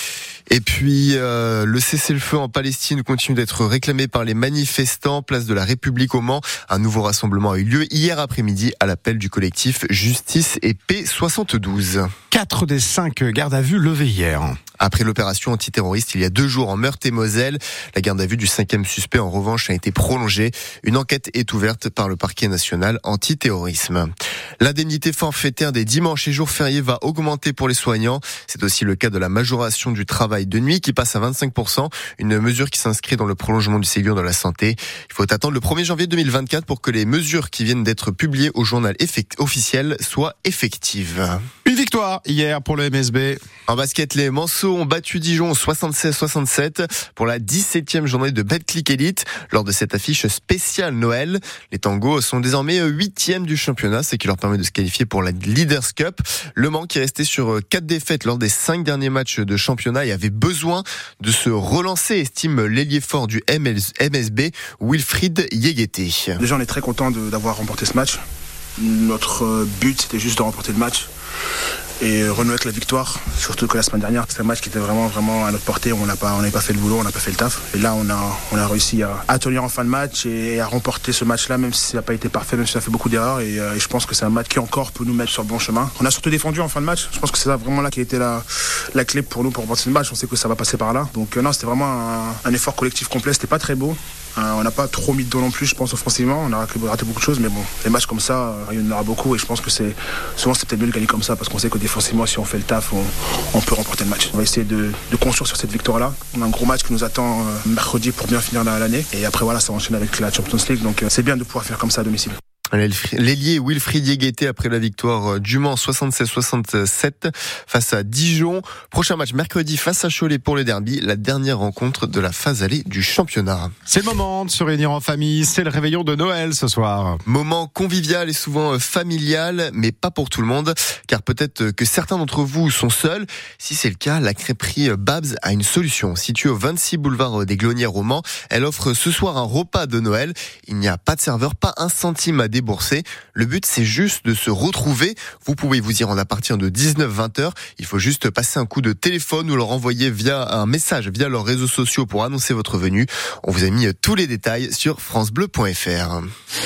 Et puis euh, le cessez-le-feu en Palestine continue d'être réclamé par les manifestants. Place de la République au Mans, un nouveau rassemblement a eu lieu hier après-midi à l'appel du collectif Justice et Paix 72. Quatre des cinq gardes à vue levés hier. Après l'opération antiterroriste il y a deux jours en Meurthe-et-Moselle, la garde à vue du cinquième suspect en revanche a été prolongée. Une enquête est ouverte par le parquet national antiterrorisme. L'indemnité forfaitaire des dimanches et jours fériés va augmenter pour les soignants. C'est aussi le cas de la majoration du travail de nuit qui passe à 25%, une mesure qui s'inscrit dans le prolongement du Ségur de la santé. Il faut attendre le 1er janvier 2024 pour que les mesures qui viennent d'être publiées au journal officiel soient effectives. Une victoire hier pour le MSB. En basket, les Manceaux ont battu Dijon 76-67 pour la 17e journée de Betclic Elite. Lors de cette affiche spéciale Noël, les Tangos sont désormais 8e du championnat, ce qui leur permet de se qualifier pour la Leaders Cup. Le Mans qui est resté sur 4 défaites lors des 5 derniers matchs de championnat et avait besoin de se relancer, estime l'ailier fort du MSB, Wilfried Yegete. Déjà, on est très content d'avoir remporté ce match. Notre but, c'était juste de remporter le match et renouer avec la victoire. Surtout que la semaine dernière, c'était un match qui était vraiment, vraiment à notre portée. On n'a pas, pas fait le boulot, on n'a pas fait le taf. Et là, on a, on a réussi à, tenir en fin de match et à remporter ce match-là, même si ça n'a pas été parfait, même si ça a fait beaucoup d'erreurs. Euh, et, je pense que c'est un match qui encore peut nous mettre sur le bon chemin. On a surtout défendu en fin de match. Je pense que c'est vraiment là qui a été la, clé pour nous pour remporter le match. On sait que ça va passer par là. Donc euh, non, c'était vraiment un, effort collectif complet. C'était pas très beau. Euh, on n'a pas trop mis de dos non plus, je pense, offensivement. On a raté beaucoup de choses, mais bon, les matchs comme ça, il y en aura beaucoup. Et je pense que c'est souvent c'est peut-être mieux de gagner comme ça parce qu'on sait que défensivement, si on fait le taf, on, peut remporter le match. On va essayer de, construire sur cette victoire-là. On a un gros match qui nous attend euh, mercredi pour bien finir l'année. Et après, voilà, ça enchaîne avec la Champions League. Donc euh, c'est bien de pouvoir faire comme ça à domicile. L'ailier Wilfried Yegueté après la victoire euh, du Mans 76-67 face à Dijon. Prochain match mercredi face à Cholet pour le derby, la dernière rencontre de la phase allée du championnat. C'est le moment de se réunir en famille, c'est le réveillon de Noël ce soir. Moment convivial et souvent euh, familial, mais pas pour tout le monde, car peut-être que certains d'entre vous sont seuls. Si c'est le cas, la crêperie Babs a une solution. Située au 26 boulevard des Glonnières au Mans, elle offre ce soir un repas de Noël. Il n'y a pas de serveur, pas un centime à débourser. Le but, c'est juste de se retrouver. Vous pouvez vous y rendre à partir de 19-20 heures. Il faut juste passer un coup de téléphone ou leur envoyer via un message via leurs réseaux sociaux pour annoncer votre venue. On vous a mis tous les détails sur francebleu.fr.